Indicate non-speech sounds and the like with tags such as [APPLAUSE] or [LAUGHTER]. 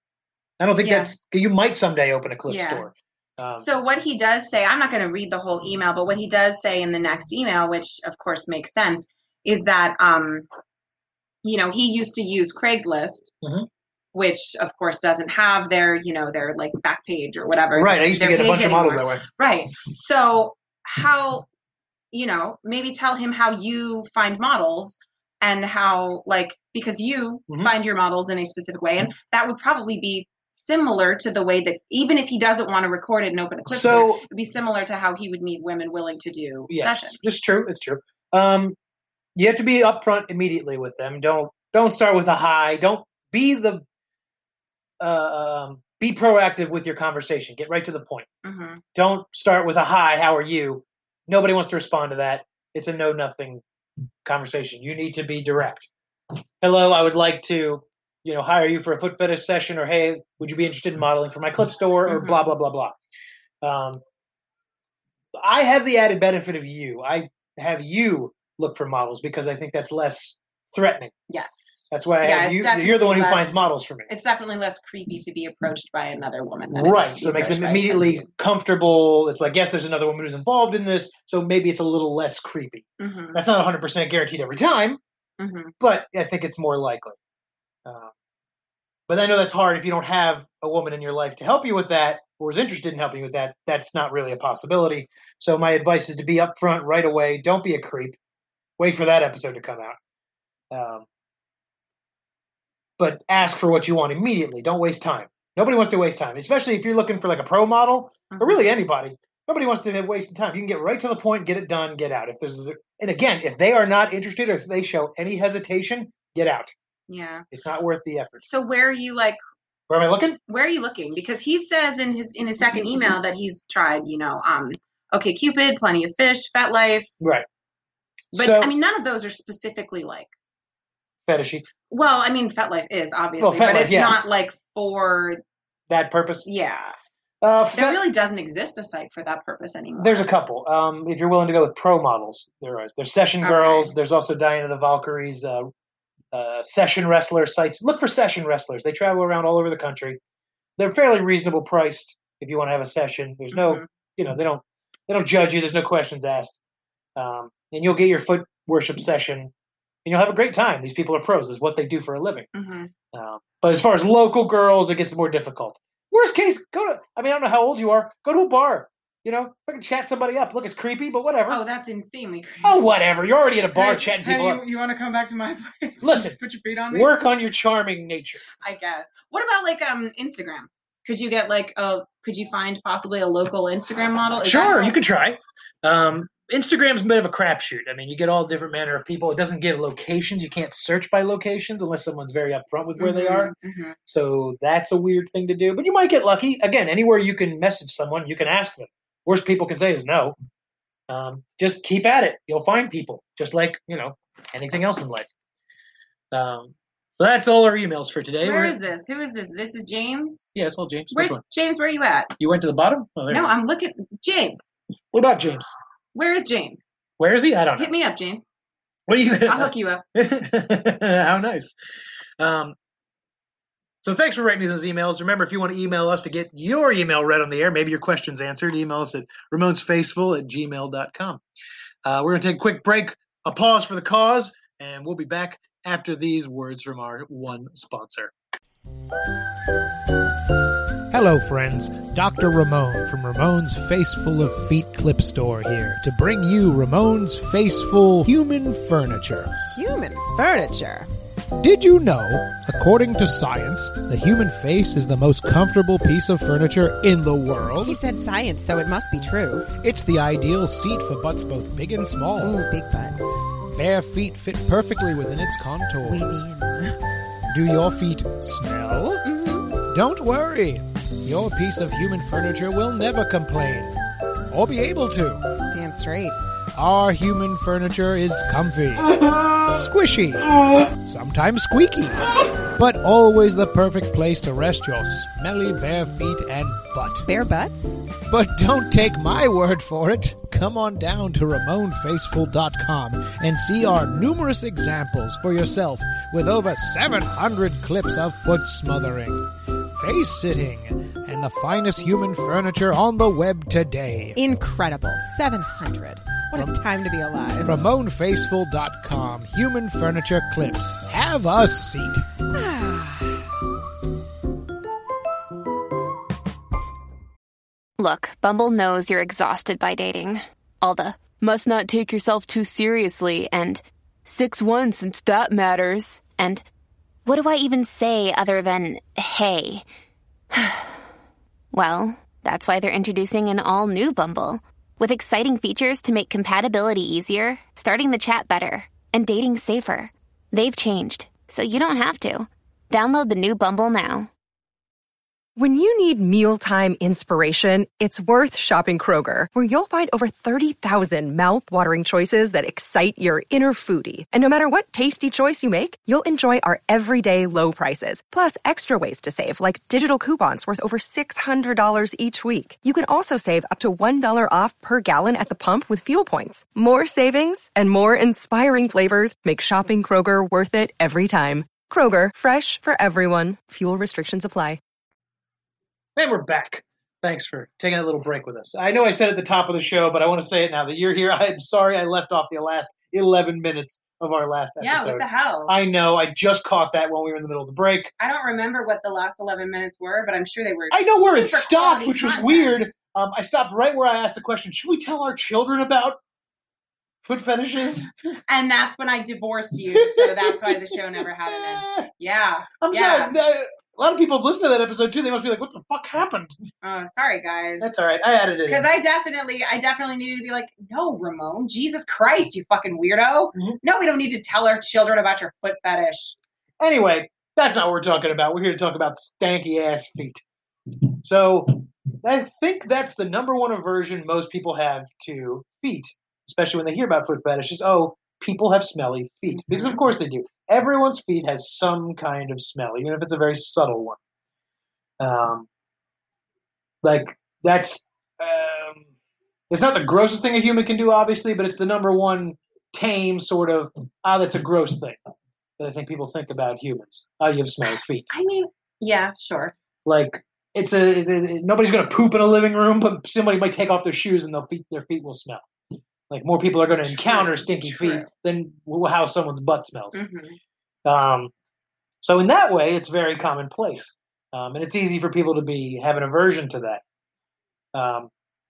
I don't think Yeah. that's. You might someday open a clip Yeah. store. Um, So what he does say, I'm not going to read the whole email, but what he does say in the next email, which of course makes sense, is that um, you know he used to use Craigslist, Mhm. which of course doesn't have their you know their like back page or whatever. right. I used to their get a page bunch of models anymore. that way. Right. So how you know maybe tell him how you find models and how like because you Mhm. find your models in a specific way Mm-hmm. and that would probably be similar to the way that even if he doesn't want to record it and open a clip store, So would be similar to how he would meet women willing to do Yes, sessions. it's true. It's true. Um, you have to be upfront immediately with them. Don't don't start with a high. Don't be the uh, um, be proactive with your conversation. Get right to the point. hmm Don't start with a hi. How are you? Nobody wants to respond to that. It's a no nothing conversation. You need to be direct. Hello, I would like to you know hire you for a foot fetish session, or hey, would you be interested in modeling for my clip store, or Mhm. blah blah blah blah. Um, I have the added benefit of you. I have you look for models because I think that's less threatening. Yes, That's why I Yeah, have it's you. You're the one who definitely finds less- models for me, it's definitely less creepy to be approached by another woman. Than right? is to So it be makes them approached by some immediately comfortable. It's like yes, there's another woman who's involved in this, so maybe it's a little less creepy. dude. Mhm, That's not 100 percent guaranteed every time, mhm. but I think it's more likely. Uh, but I know that's hard if you don't have a woman in your life to help you with that or is interested in helping you with that. That's not really a possibility. So my advice is to be upfront right away. Don't be a creep. Wait for that episode to come out. Um, but ask for what you want immediately. Don't waste time. Nobody wants to waste time, especially if you're looking for like a pro model or really anybody. Nobody wants to have wasted time. You can get right to the point, get it done, get out. If there's a- and again, if they are not interested or if they show any hesitation, get out. Yeah. It's not worth the effort. So where are you like? Where am I looking? where are you looking? Because he says in his in his Mm-hmm, second email that he's tried, you know, um, okay, Cupid, Plenty of Fish, Fat Life, Right. but so I mean, none of those are specifically like. fetishy. Well, I mean, Fat Life is obviously, Fat but Life, it's yeah. not like for that purpose. yeah. Uh, There fe- really doesn't exist a site for that purpose anymore. there's a couple. Um, if you're willing to go with pro models, there is. There's Session Okay. Girls. There's also Diana the Valkyries. Uh, uh, session wrestler sites. Look for session wrestlers. They travel around all over the country. They're fairly reasonable priced if you want to have a session. There's no, Mhm. you know, they don't they don't judge you. There's no questions asked, um, and you'll get your foot worship session, and you'll have a great time. These people are pros. Is what they do for a living. Mhm. Um, but as far as local girls, it gets more difficult. Worst case, go to. I mean, I don't know how old you are. Go to a bar. You know, fucking chat somebody up. Look, it's creepy, but whatever. Oh, that's insanely creepy. Oh, whatever. You're already at a bar Hey, chatting hey, people you, you want to come back to my [LAUGHS] place? Listen, put your feet on up. me. Work on your charming nature. I guess. What about like um Instagram? Could you get like a? Could you find possibly a local Instagram model? Is that Sure, how- you could try. Um, Instagram's a bit of a crapshoot. I mean, you get all different manner of people. It doesn't give locations. You can't search by locations unless someone's very upfront with where they are. Mhm, mhm. So that's a weird thing to do. But you might get lucky. Again, anywhere you can message someone, you can ask them. Worst people can say is no. Um, just keep at it. You'll find people, just like you know anything else in life. Um, so that's all our emails for today. Where We're- is this? Who is this? This is James. yeah, it's all James. Which Where's one? James? Where are you at? You went to the bottom. Oh, there. No, I'm looking. James, What about James? where is James? Where is he? I don't know. Hit me up, James. What are you? [LAUGHS] I'll hook you up. How nice. Um, so thanks for writing me those emails. Remember, if you want to email us to get your email read on the air, maybe your questions answered, email us at ramonsfaceful at gmail.com. Uh, we're going to take a quick break, a pause for the cause, and we'll be back after these words from our one sponsor. Hello, friends. Dr. Ramon from Ramon's Faceful of Feet Clip Store here to bring you Ramon's Faceful Human Furniture. Human furniture. Did you know, according to science, the human face is the most comfortable piece of furniture in the world? He said science, so it must be true. It's the ideal seat for butts both big and small. Ooh, big butts. Bare feet fit perfectly within its We contours. mean. Do your feet smell? Don't worry. Your piece of human furniture will never complain or be able to. Damn straight. Our human furniture is comfy, squishy, sometimes squeaky, but always the perfect place to rest your smelly bare feet and butt. Bare butts? But don't take my word for it. Come on down to RamonFaceful.com and see our numerous examples for yourself with over 700 clips of foot smothering, face sitting, and the finest human furniture on the web today. Incredible. 700. What a time to be alive. RamonFaceful.com. Human furniture clips. Have a seat. Look, Bumble knows you're exhausted by dating. All the must not take yourself too seriously and 6 1 since that matters. And what do I even say other than hey? [SIGHS] well, that's why they're introducing an all new Bumble with exciting features to make compatibility easier, starting the chat better, and dating safer. They've changed, so you don't have to. Download the new Bumble now. When you need mealtime inspiration, it's worth shopping Kroger, where you'll find over 30,000 mouthwatering choices that excite your inner foodie. And no matter what tasty choice you make, you'll enjoy our everyday low prices, plus extra ways to save, like digital coupons worth over $600 each week. You can also save up to $1 off per gallon at the pump with fuel points. More savings and more inspiring flavors make shopping Kroger worth it every time. Kroger, fresh for everyone. Fuel restrictions apply. And we're back. Thanks for taking that little break with us. I know I said at the top of the show, but I want to say it now that you're here. [LAUGHS] I'm sorry I left off the last 11 minutes of our last Yeah, episode. what the hell? I, I know. I just caught that when we were in the middle of the break. don't remember what the last 11 minutes were, but I'm sure they were. I know where it super stopped, quality which was content. weird. Um, I stopped right where I asked the question: Should we tell our children about foot fetishes? And that's when I divorced you, so that's why the show never had an [LAUGHS] end. Eh, Yeah. I'm Yeah. sorry. uh, A lot of people have listened to that episode too. They must be like, "What the fuck happened?" Oh, sorry, guys. That's all right. I added it. Because in. I definitely, I definitely needed to be like, no, Ramon, Jesus Christ, you fucking weirdo. Mhm. No, we don't need to tell our children about your foot fetish. Anyway, that's not what we're talking about. We're here to talk about stanky ass feet. So, I think that's the number one aversion most people have to feet, especially when they hear about foot fetishes. Oh, people have smelly feet. Because, of course, they do. Everyone's feet has some kind of smell, even if it's a very subtle one. Um, like, that's. Um, it's not the grossest thing a human can do, obviously, but it's the number one tame sort of, ah, that's a gross thing that I think people think about humans. Oh, you have smelly feet. I mean, yeah, sure. Like it's a it- it- nobody's going to poop in a living room, but somebody might take off their shoes and their feet their feet will smell. Like more people are going to True, encounter stinky feet true. than w- how someone's butt smells. Mhm. Um, so in that way, it's very commonplace. Um, and it's easy for people to be have an aversion to that. Um,